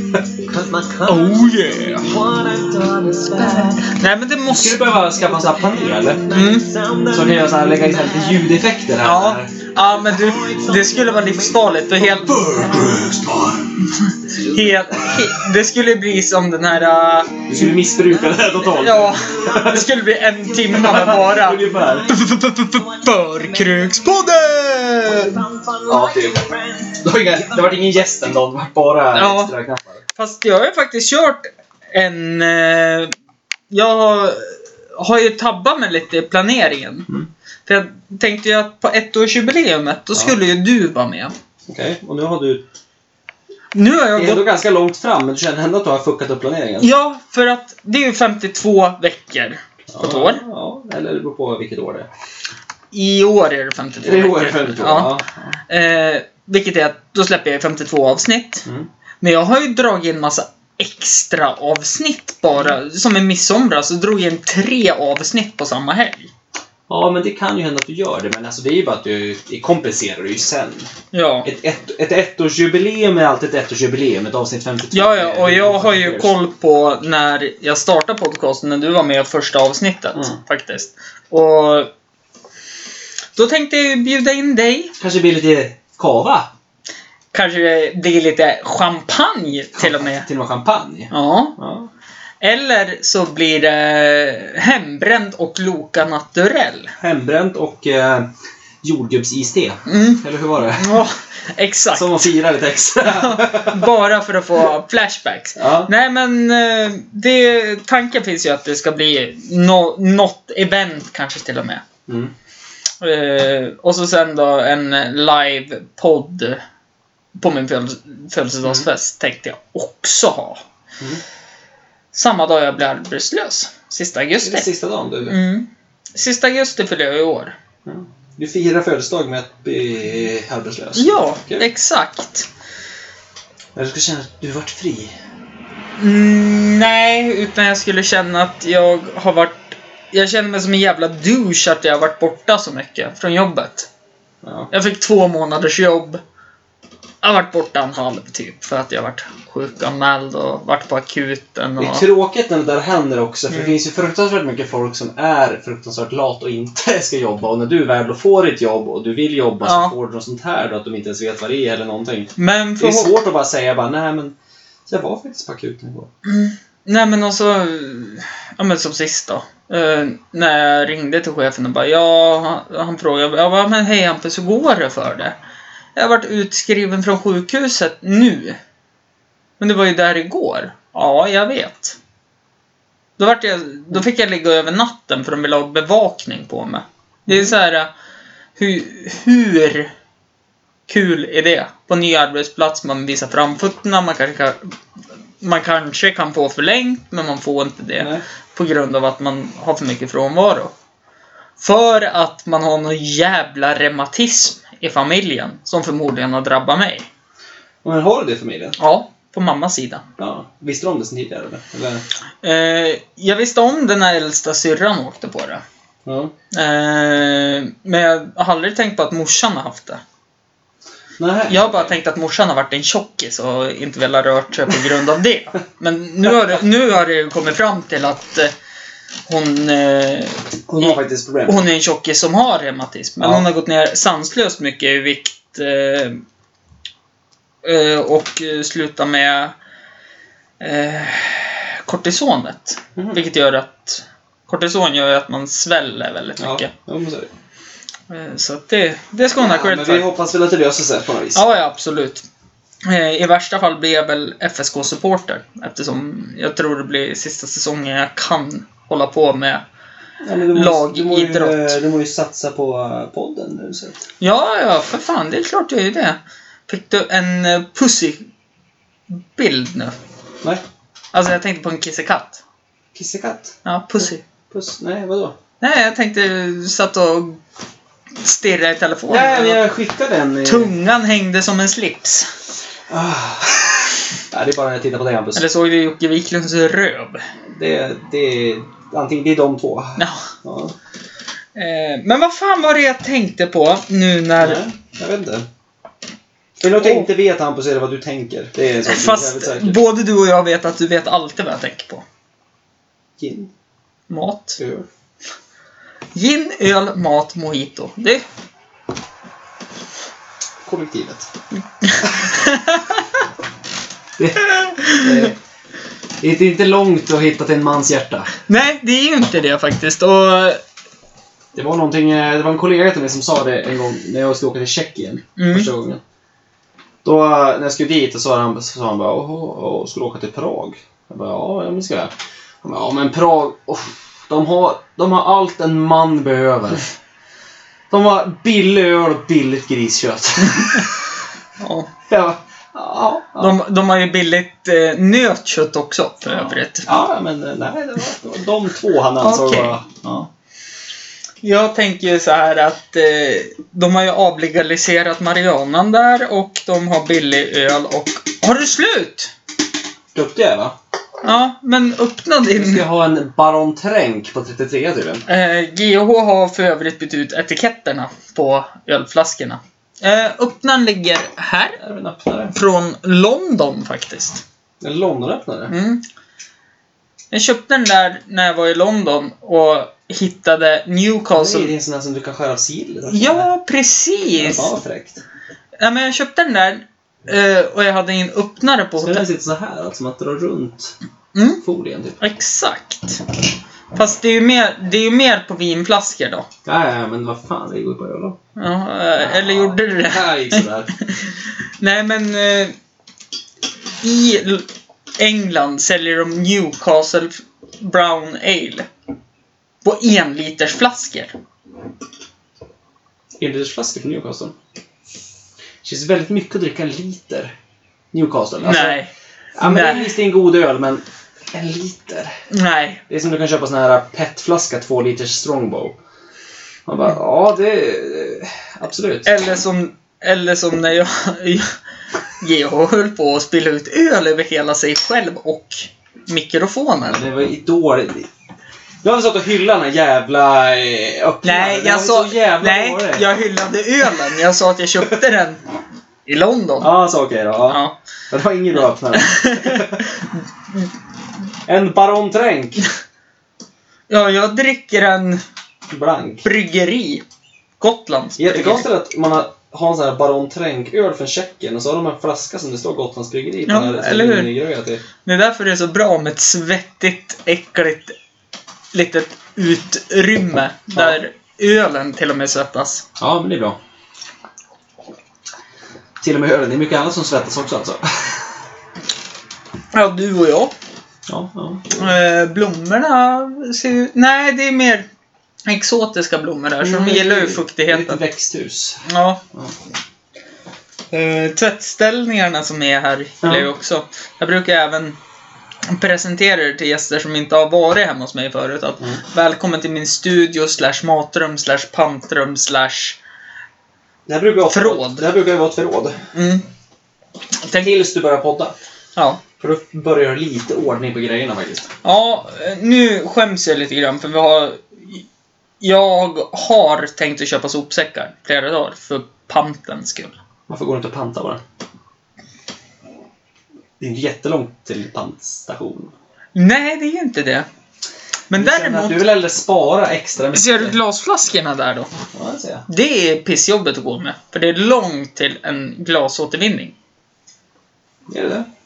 Cause my cousin, Oh yeah. what I've done is bad. Nej men det Skulle måste... du behöva skaffa en sån här panel? Mm. Sound that Så kan jag så här lägga in så här lite ljudeffekter här. Ja. ja, men du, det skulle vara livsfarligt. För helt, helt, he, det skulle bli som den här... äh, Du skulle missbruka det här totalt. ja, det skulle bli en timme med bara... Ungefär. Förkrökspodden! Ja, typ. Det var, inga, det var ingen gäst den dagen, det var bara Ja. extra knappar. Fast jag har ju faktiskt kört en... eh, Jag har- har ju tabbat med lite planeringen. För jag tänkte ju att på ettårsjubileumet, då Mm. Ja. skulle ju du vara med. Okej, och nu har du... Nu har jag Det är gått ändå ganska långt fram, men du känner ändå att du har fuckat upp planeringen? Ja, för att det är ju 52 veckor på ett år. Ja, eller det beror på vilket år det är. I år är det 52 Det är år veckor. för år. Ja. Ja. Eh, vilket är att då släpper jag 52 avsnitt. Mm. Men jag har ju dragit in massa extra avsnitt bara. Som en midsommar så drog jag in tre avsnitt på samma helg. ja, men det kan ju hända att du gör det, men alltså det är ju bara att du det kompenserar du ju sen. Ja. Ett, ett, ett ettårsjubileum är alltid ett ettårsjubileum, ett avsnitt 52. Ja, ja, och jag har ju Mm. koll på när jag startade podcasten, när du var med i första avsnittet Mm. faktiskt. Och då tänkte jag ju bjuda in dig. Kanske blir lite kava Kanske det blir lite champagne till och med. till och med champagne. Ja. Ja. Eller så blir det hembränd och Loka Naturell. Hembränt och eh, jordgubbsiste. Mm. Eller hur var det? Ja, exakt. Som man firar lite extra. Bara för att få flashbacks. ja. Nej men eh, det, tanken finns ju att det ska bli no, något event kanske till och med. Mm. Eh, och så sen då en live-podd på min föd- födelsedagsfest tänkte jag också ha. Mm. Samma dag jag blir arbetslös. Sista Det är den augusti. sista dagen du. Mm. Sista augusti fyller jag i år. Du firar födelsedag med att bli arbetslös. Ja, Kul. exakt. Jag ska känna att du vart fri. Mm, nej, utan jag skulle känna att jag har varit... Jag känner mig som en jävla douche att jag har varit borta så mycket från jobbet. Ja. Jag fick två månaders jobb. Jag har varit borta en halv typ för att jag har varit sjukanmäld och varit på akuten och... Det är tråkigt när det där händer också, Mm. för det finns ju fruktansvärt mycket folk som är fruktansvärt lat och inte ska jobba. Och när du väl då får ett jobb och du vill jobba Ja. så får du något sånt här då, att de inte ens vet vad det är eller någonting. Men Det är förhopp... svårt att bara säga bara, nej men, jag var faktiskt på akuten igår. Nej men och så... Ja men som sist då. Eh, när jag ringde till chefen och bara ja, han, han frågade jag bara, men hej Hampus, hur går det för det? Jag har varit utskriven från sjukhuset nu. Men det var ju där igår. Ja, jag vet. Då, vart jag, då fick jag ligga över natten för de ville ha bevakning på mig. Det är så här, eh, hur, hur kul är det? På en ny arbetsplats, man visar framfötterna, man kanske kan, man kanske kan få förlängt, men man får inte det Nej. på grund av att man har för mycket frånvaro. För att man har någon jävla reumatism i familjen som förmodligen har drabbat mig. Men har du det i familjen? Ja, på mammas sida. Ja. Visste du om det sen tidigare eller? eller? Eh, jag visste om det när äldsta syrran åkte på det. Ja. Eh, men jag har aldrig tänkt på att morsan har haft det. Nej. Jag har bara tänkt att morsan har varit en tjockis och inte väl har rört sig på grund av det. Men nu har, det- nu har det ju kommit fram till att eh, hon, eh, Hon har faktiskt problem. hon är en tjockis som har reumatism. Men Mm. Ja. hon har gått ner sanslöst mycket i vikt. Eh, eh, och eh, slutat med eh, kortisonet. Mhm. Vilket gör att kortison gör ju att man sväller väldigt Ja, mycket. ja men så är det. Eh, så att det, det ska hon ha Ja, cred men för. vi hoppas väl att det löser sig på något vis. Ja, ja, absolut. Eh, I värsta fall blir jag väl FSK-supporter. Eftersom jag tror det blir sista säsongen jag kan hålla på med. Ja, men du må- Lagidrott. Du må ju, eh, du må ju satsa på eh, podden nu så. att- Ja, ja, för fan. Det är klart jag gör det. Fick du en eh, pussybild nu? Nej. Alltså, jag tänkte på en kissekatt. Kissekatt? Ja, pussy. Mm. Puss? Nej, vadå? Nej, jag tänkte du satt och stirrade i telefonen. Nej, men jag skickade den. i- Tungan hängde som en slips. Ah. Ja, det är bara när jag tittar på dig Hampus. Eller såg du Jocke Wiklunds röv? Det, det, är- antingen det är de två. Ja. Ja. Eh, men vad fan var det jag tänkte på nu när... Nej, jag vet inte. Vill du att jag inte vet Hampus, är det vad du tänker. Det är så jävligt Fast säkert. både du och jag vet att du vet alltid vad jag tänker på. Gin, Mat. öl. Gin, öl, mat, mojito. Det... Kollektivet. det, det, det är inte långt att hitta till en mans hjärta. Nej, det är ju inte det faktiskt. Och... Det var någonting, eh, det var en kollega till mig som sa det en gång när jag skulle åka till Tjeckien Mm. första gången. Då, eh, när jag skulle dit, så sa han, så sa han bara åh, åh, ska du åka till Prag? Jag bara, ja, ja, men ska jag. Han bara, ja men Prag, oh, de, har, de har allt en man behöver. De har billig öl och billigt griskött. Ja. jag bara, ja, ja. De, de har ju billigt eh, nötkött också för övrigt. Ja, men eh, nej, det var, det var de två han ansåg Okej. vara... Ja. Jag tänker ju så här att eh, de har ju avlegaliserat marijuanan där och de har billig öl och... Har du slut? Duktig jag är, va? Ja, men öppna Vi din. ska ha en Baron Tränk på 33 tydligen. Eh, GH har för övrigt bytt ut etiketterna på ölflaskorna. Eh, öppnaren ligger här. Är det en öppnare? Från London faktiskt. En Londonöppnare? Mm. Jag köpte den där när jag var i London och hittade Newcastle. Nej, det är en sån här som du kan skära av sillet. Ja, Det precis! var bara fräckt. Ja, men jag köpte den där eh, och jag hade en öppnare på Så den hotellet. sitter så här, alltså, som att dra runt Mm, folien typ. exakt. Fast det är ju mer, det är ju mer på vinflaskor då. Ja, ja, ja, men vad fan, det går ju på öl då. Ja, eh, eller gjorde du Det det? här gick sådär. Nej, men eh, i L- England säljer de Newcastle Brown Ale på enlitersflaskor. Enlitersflaskor från Newcastle. Det känns väldigt mycket att dricka en liter. Newcastle. Alltså, nej, Ja, men det är Nej. visst en god öl, men en liter. nej. Det är som du kan köpa sån här petflaska, två liters strongbow. Man bara, ja det... eh, Absolut. Eller som, eller som när jag, jag höll på att spilla ut öl över hela sig själv och mikrofonen. Det var ju dåligt. Nu har vi stått och hyllat den här jävla eh, öppnaren. Nej, Den var jag ju sa... så jävla Nej, dålig. jag hyllade ölen. Jag sa att jag köpte den i London. Ja. Ja, så okej då. Ja. Det var ingen bra öppnare. en Baron Tränk. ja, jag dricker en Blank. bryggeri. Gotlands bryggeri. Jättekonstigt att man har, har en sån här Baron Tränk-öl från Tjeckien och så har de en flaska som det står Gotlands Bryggeri på. Ja, den här eller hur? minigröt i. Det är därför det är så bra med ett svettigt, äckligt litet utrymme där ölen till och med svettas. Ja, men det är bra. Till och med ölen. Det är mycket annat som svettas också alltså. Ja, du och jag. Ja, ja. Eh, blommorna ser ju... Nej, det är mer exotiska blommor där, så de gillar ju Mm, Lite fuktigheten. växthus. Ja. Eh, tvättställningarna som är här gillar jag också. Jag brukar även presentera det till gäster som inte har varit hemma hos mig förut. Att Mm. Välkommen till min studio slash matrum slash pantrum slash... Det här brukar, ofta, Förråd. Det här brukar ju vara ett förråd. Mm. Tänk, Tills du börjar podda. ja. För då börjar du lite ordning på grejerna faktiskt. Ja, eh, nu skäms jag lite grann för vi har... Jag har tänkt att köpa sopsäckar flera dagar för pantens skull. Varför går du inte och pantar bara? Det är inte jättelångt till pantstation. Nej, det är inte det. Men Du känner att däremot... Du vill hellre spara extra mycket. Ser du glasflaskorna där då? Ja, det ser jag. Det är pissjobbet att gå med. För det är långt till en glasåtervinning. Är det det?